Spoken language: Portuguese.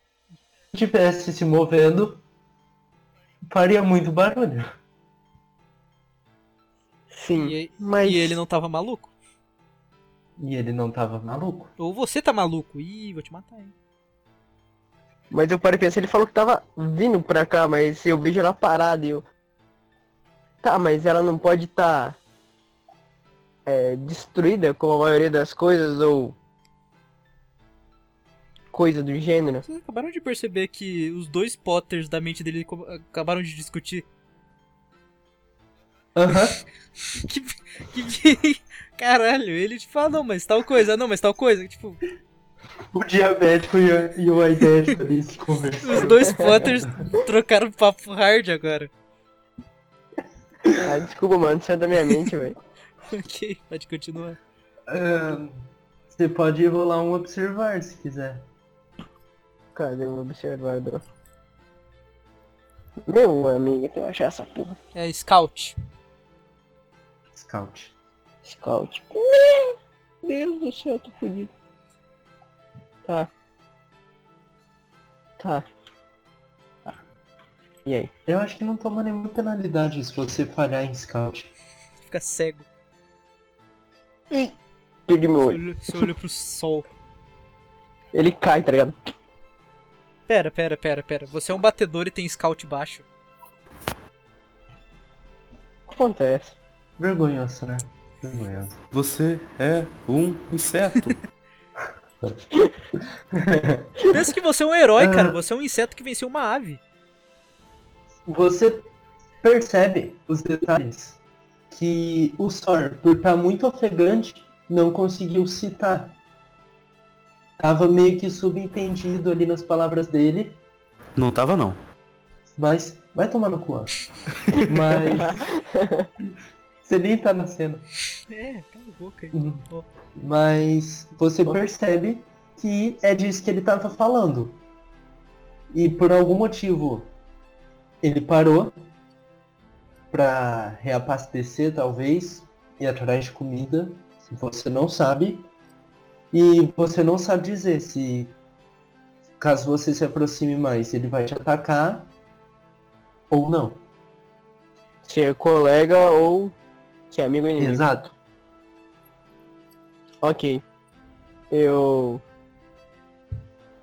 Se tivesse se movendo, faria muito barulho. Sim, E, mas. e ele não tava maluco? E ele não tava maluco. Ou você tá maluco? Ih, vou te matar, hein? Mas eu parei e pensei, ele falou que tava vindo pra cá, mas eu vejo ela parada e eu. Tá, mas ela não pode estar destruída como a maioria das coisas ou coisa do gênero. Vocês acabaram de perceber que os dois Potters da mente dele co- acabaram de discutir? Aham. Que, que- que- caralho, ele tipo, ah não, mas tal coisa, ah, não, mas tal coisa. Tipo, O diabético e, a- e o idético ali se conversando. os dois Potters trocaram papo hard agora. Ah, desculpa, mano, saiu da minha mente, velho. Ok, pode continuar. Ahn, você pode rolar um observar se quiser. Cadê o observador? Meu amigo, se eu achar essa porra. É Scout. Scout. Scout. Meu Deus do céu, eu tô fudido. Tá. Tá. E aí? Eu acho que não toma nenhuma penalidade se você falhar em Scout. Fica cego. Perdi meu Você olho. olha, você olha pro sol. Ele cai, tá ligado? Pera, pera, pera, pera. Você é um batedor e tem Scout baixo. Acontece. Vergonhoso, né? Vergonhoso. Você é um inseto. Pensa que você é um herói, Ah. cara. Você é um inseto que venceu uma ave. Você percebe os detalhes que o Sor, por estar muito ofegante, não conseguiu citar. Tava meio que subentendido ali nas palavras dele, não tava não. mas vai tomar no cu. ó. Mas você nem tá na cena. É, cala a boca aí. Mas você percebe que é disso que ele tava falando. E por algum motivo ele parou pra reabastecer talvez e atrás de comida, se você não sabe. E você não sabe dizer se caso você se aproxime mais, ele vai te atacar ou não. Se é colega ou se é amigo ou inimigo. Exato. Ok. Eu.